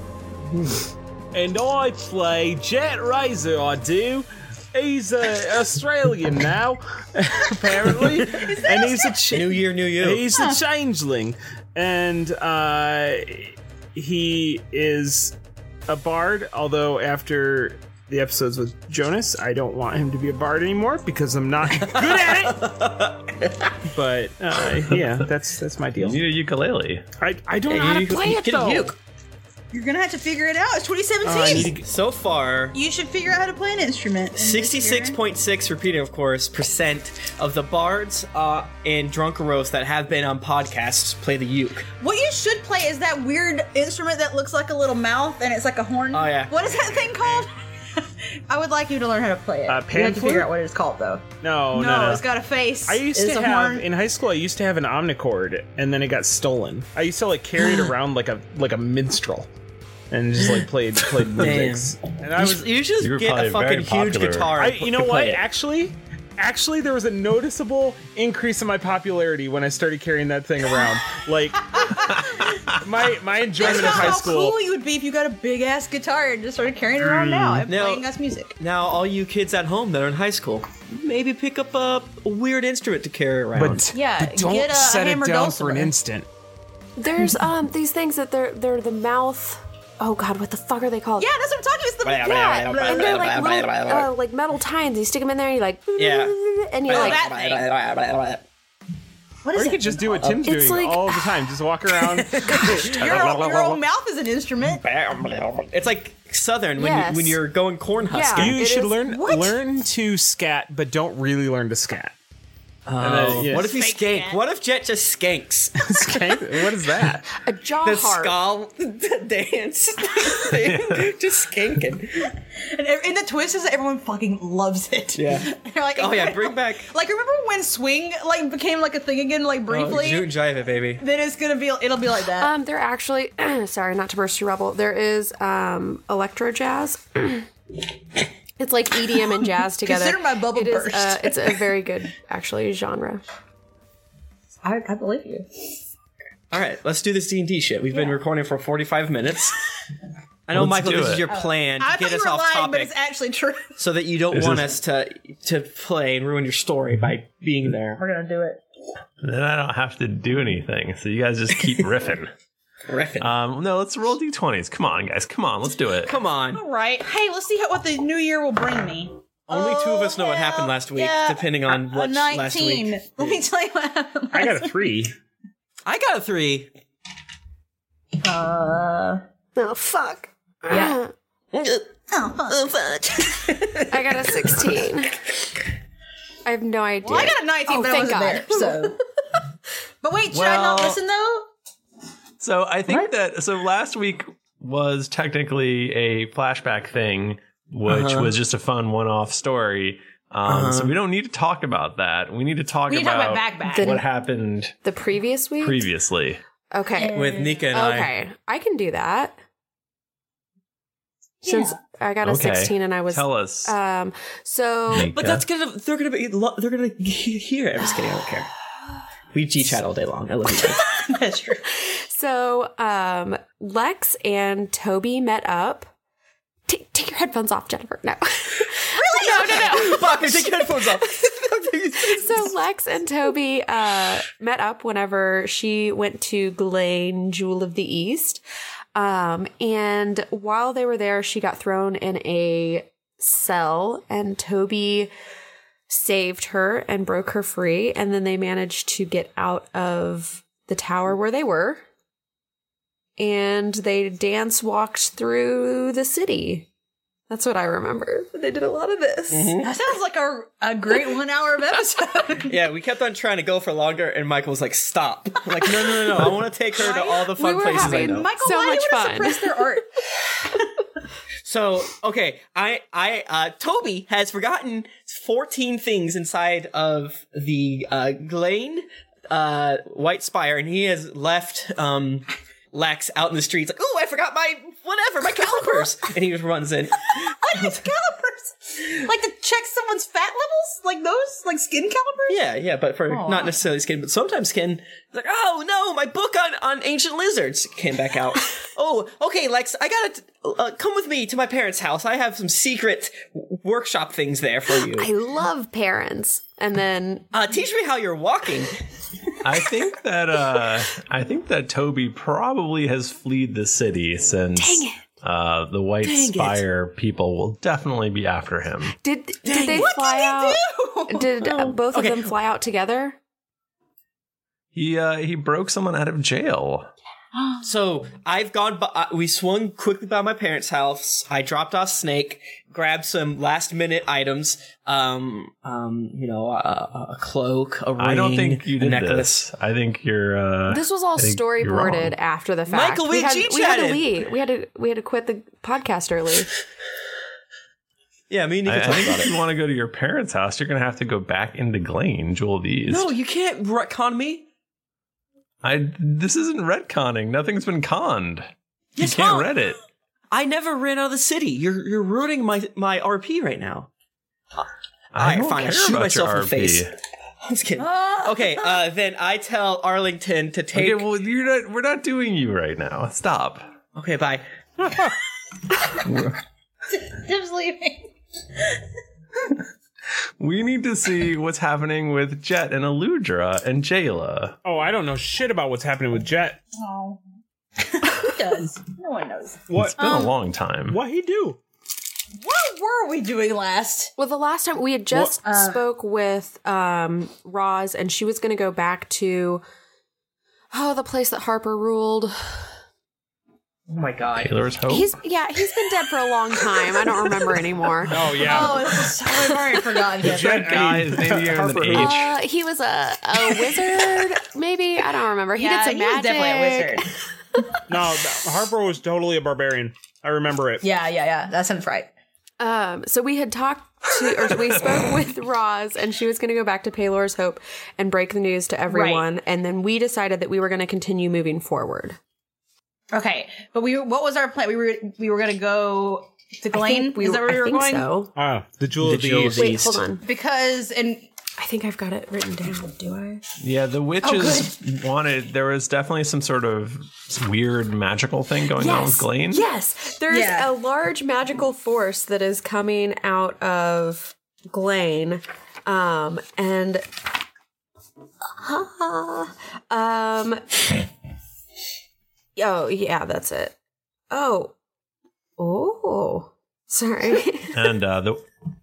and I play Jet Razor. I do. He's a Australian now, apparently, and he's a cha- New year, new you. He's a changeling, and uh, he is a bard. Although after the episodes with Jonas, I don't want him to be a bard anymore because I'm not good at it. But uh, yeah, that's that's my deal. Need a ukulele. I, I don't Yeah, know how to you- play you it can though. uke. You're gonna have to figure it out. It's 2017. Oh, I need to get- Uh, So far, You should figure out how to play an instrument. in this year. 66.6 repeating of course percent of the bards uh, and drunkaros that have been on podcasts play the uke What you should play is that weird instrument that looks like a little mouth and it's like a horn. Oh, yeah. What is that thing called? I would like you to learn how to play it. Uh, you have pan to flute? figure out what it's called though. no, no, no. it's got a face. I used it's to a have horn. in high school. I used to have an omnicord, and then it got stolen. I used to like carry it around like a like a minstrel, and just like played played music. And I was, you should You were just get probably a very fucking huge popular. guitar I and pl- you know play what? it. Actually, actually, there was a noticeable increase in my popularity when I started carrying that thing around. Like my my enjoyment That's of not high how school. cool you would be if you got a big ass guitar and just started carrying it around now Mm. and No. playing us music. now all you kids at home that are in high school maybe pick up a, a weird instrument to carry around Yeah, but don't get a set it hammered down for dulcimer. an instant. There's um these things that they're they're the mouth. Oh God, what the fuck are they called? Yeah, that's what I'm talking about. It's the Yeah, and they're like little, uh, like metal tines. You stick them in there, and you like, Yeah. and you're Oh, like, that thing. What Or is you it? could just do what Tim's It's doing like- all the time. Just walk around. Your, your own mouth is an instrument. it's like southern when, Yes. you, when you're going corn husking Yeah. You It should is- learn what? learn to scat, but don't really learn to scat. And then, yes. Oh. what if you skank what if jet just skanks Skank? What is that? a jaw the heart. skull dance just skanking And, ev- and the twist is that everyone fucking loves it. Yeah. They're like, Oh, yeah, bring back- Like, remember when swing like became like a thing again, Oh, like briefly? June jive it baby then it's gonna be, it'll be like that. Um, they're actually sorry, not to burst your bubble. There is um electro jazz. it's like EDM and jazz together. Consider my bubble It is, burst. uh, it's a very good actually genre. I, I believe you. All right, let's do this D and D shit. We've been recording for forty-five minutes. I know, Let's Michael, do this is it. your plan to I get thought you us were off lying, but topic, it's actually true. so that you don't want is- us to to play and ruin your story by being there. We're gonna do it. Then I don't have to do anything. So you guys just keep riffing. Um, no, let's roll d20s. Come on, guys. Come on, let's do it. Come on. All right. Hey, let's see how, what the new year will bring me. Only two of us know what Oh, happened last week, yeah. depending on A what last 19. week. Let me tell you what happened. I got a three. I got a three. Oh fuck. Yeah. Oh, Oh, I got a sixteen. I have no idea. Well, I got a 19, Oh, but I thank wasn't there. So. but wait, should I not Well- listen though? So I think that so last week was technically a flashback thing, which was just a fun one-off story. Um, So we don't need to talk about that. We need to talk, We need to talk about, about backpack. what happened the previous week. previously. okay. With Nika and I. Okay. I can do that. Since I got a Okay. sixteen and I was Tell us. um so Nika. But that's gonna they're gonna be lo- they're gonna he- hear. it. I'm just kidding. I don't care. We G chat all day long. I love you. guys. That's true. So, um, Lex and Toby met up. Take take your headphones off, Jennifer. No. really? No, no, no. Fuck! Take your headphones off. So Lex and Toby uh, met up whenever she went to Glane Jewel of the East. Um, and while they were there, she got thrown in a cell, and Toby saved her and broke her free. And then they managed to get out of the tower where they were. And they dance walked through the city. That's what I remember. They did a lot of this. That sounds like a, a great one hour of episode. Yeah, we kept on trying to go for longer, and Michael was like, "Stop!" I'm like, no, no, no, no. I want to take her to all the fun were places having I know. Michael, So why much do you want fun. to suppress their art? so, okay, I, I, uh, Toby has forgotten 14 things inside of the uh, Glane uh, White Spire, and he has left um, Lax out in the streets. Like, oh, I forgot my whatever, my calipers, and he just runs in. Calipers. Like to check someone's fat levels? Like those? Like skin calibers? Yeah, yeah, but for Aw. not necessarily skin, but sometimes skin. it's Like, oh no, my book on, on ancient lizards came back out. oh, okay, Lex, I gotta uh, come with me to my parents' house. I have some secret w- workshop things there for you. I love parents. And then uh, teach me how you're walking. I think that uh, I think that Toby probably has fled the city since uh, the White Dang it. Spire people will definitely be after him. Did did they fly out? Did uh, both Okay. of them fly out together? He uh, he broke someone out of jail. so I've gone. Bu- uh, we swung quickly by my parents' house. I dropped off Snake, grabbed some last minute items. Um, um, you know, a, a a cloak, a ring, I don't think you a did necklace. this. I think you're. Uh, this was all I think you're wrong. storyboarded after the fact. Michael, we had, G-chatted. we had to leave. We had to we had to quit the podcast early. Yeah, me and I, Nico I talked think about if it. you want to go to your parents' house, you're going to have to go back into Glane, Jewel of the East. No, you can't retcon me. I this isn't retconning. Nothing's been conned. you can't Tom. Reddit. I never ran out of the city. You're you're ruining my my RP right now. I Alright, don't fine. I care shoot about myself your in the face. RP. I'm just kidding. okay, uh, then I tell Arlington to take. Okay, well, you're not. We're not doing you right now. Stop. Okay, bye. Tim's leaving. we need to see what's happening with Jet and Eludra and Jayla. Oh, I don't know shit about what's happening with Jet. Oh. Who does? No one knows. What? It's been Um, Um, a long time. What he do? What were we doing last? Well, the last time we had just What- Uh. spoke with um Roz, and she was going to go back to oh the place that Harper ruled. Oh my god. Taylor's hope. He's yeah, he's been dead for a long time. I don't remember anymore. Oh yeah. Oh, it's just, I've already forgotten. The that. Jet guy is maybe even an Harper. H. Uh, he was a, a wizard, maybe I don't remember. He did some magic. wizard. No, th- Harper was totally a barbarian. I remember it. Yeah, yeah, yeah. That sounds right. Um, so we had talked to, or we spoke with Roz, and she was going to go back to Paylor's Hope and break the news to everyone. And then we decided that we were going to continue moving forward. Okay, but we what was our plan? We were we were gonna go to I Glane. think we- is that where we I were think going? So. Ah, the jewel The of the Jewel of East. the Wait, East. hold on. Because and I think I've got it written down. Do I? Yeah, Oh, the witches wanted. There was definitely some sort of weird magical thing going on with Glane. Yes, there's Yeah. a large magical force that is coming out of Glane, um, and Ah, um, oh yeah, that's it. Oh, oh, sorry. and uh, the